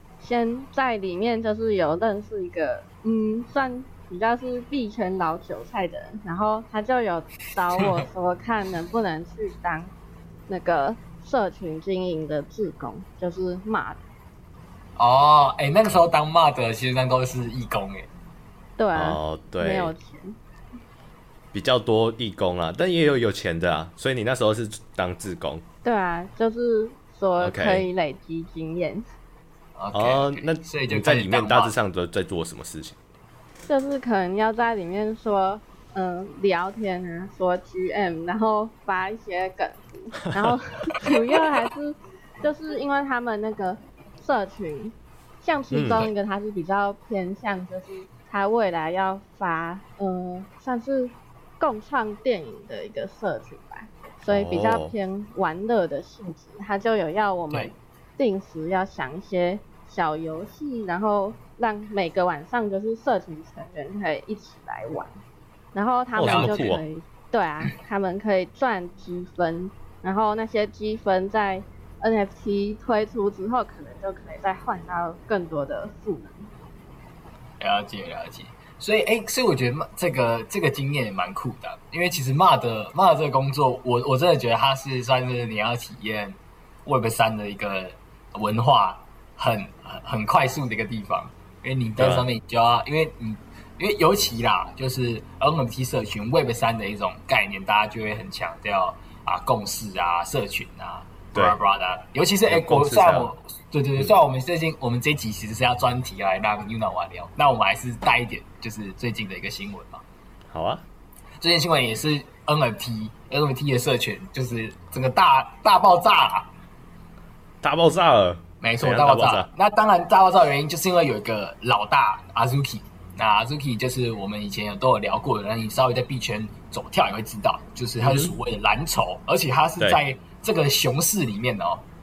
先在里面就是有认识一个，嗯，算比较是币圈老韭菜的人，然后他就有找我说看能不能去当那个社群经营的志工，就是骂的。哦，哎、那个时候当 mod 的其实那都是义工哎、对啊，哦，没对，有钱。比较多义工啦，但也有有钱的啊，所以你那时候是当志工对啊，就是说 OK 可以累积经验 OK，哦。那所以就你在开始里面当大 mod 致上都在做什么事情？就是可能要在里面说，嗯、聊天啊，说 GM，然后发一些梗图，然后主要还是就是因为他们那个社群，像其中一个他是比较偏向，就是他未来要发，嗯、算是共创电影的一个社群吧，所以比较哦偏玩乐的性质，他就有要我们对定时要想一些小游戏，然后让每个晚上就是社群成员可以一起来玩，然后他哦们这就么酷可哦以，对啊，他们可以赚积分，然后那些积分在 NFT 推出之后，可能就可以再换到更多的赋能。了解了解。所以，哎、所以我觉得 mod- 这个这个经验也蛮酷的啊，因为其实 mod 的 mod 这个工作，我我真的觉得它是算是你要体验 Web 三的一个文化很很很快速的一个地方，因为你在对啊上面你就要，因为你因为尤其啦，就是 NFT 社群 Web 三的一种概念，大家就会很强调啊共识啊、社群啊，对 blah blah blah 的，尤其是哎，有国共识虽然才有我对对对，虽然我们最近我们这一集其实是要专题来让 UNA 玩聊，那我们还是带一点就是最近的一个新闻嘛。好啊，最近新闻也是 NFT NFT 的社群就是整个大大爆炸啦，大爆炸了，没错怎，样大爆大爆炸炸。那当然大爆炸的原因就是因为有一个老大 Azuki，那 Azuki 就是我们以前有都有聊过的，那你稍微在币圈走跳也会知道，就是他是所谓的蓝筹，而且他是对在这个熊市里面的哦。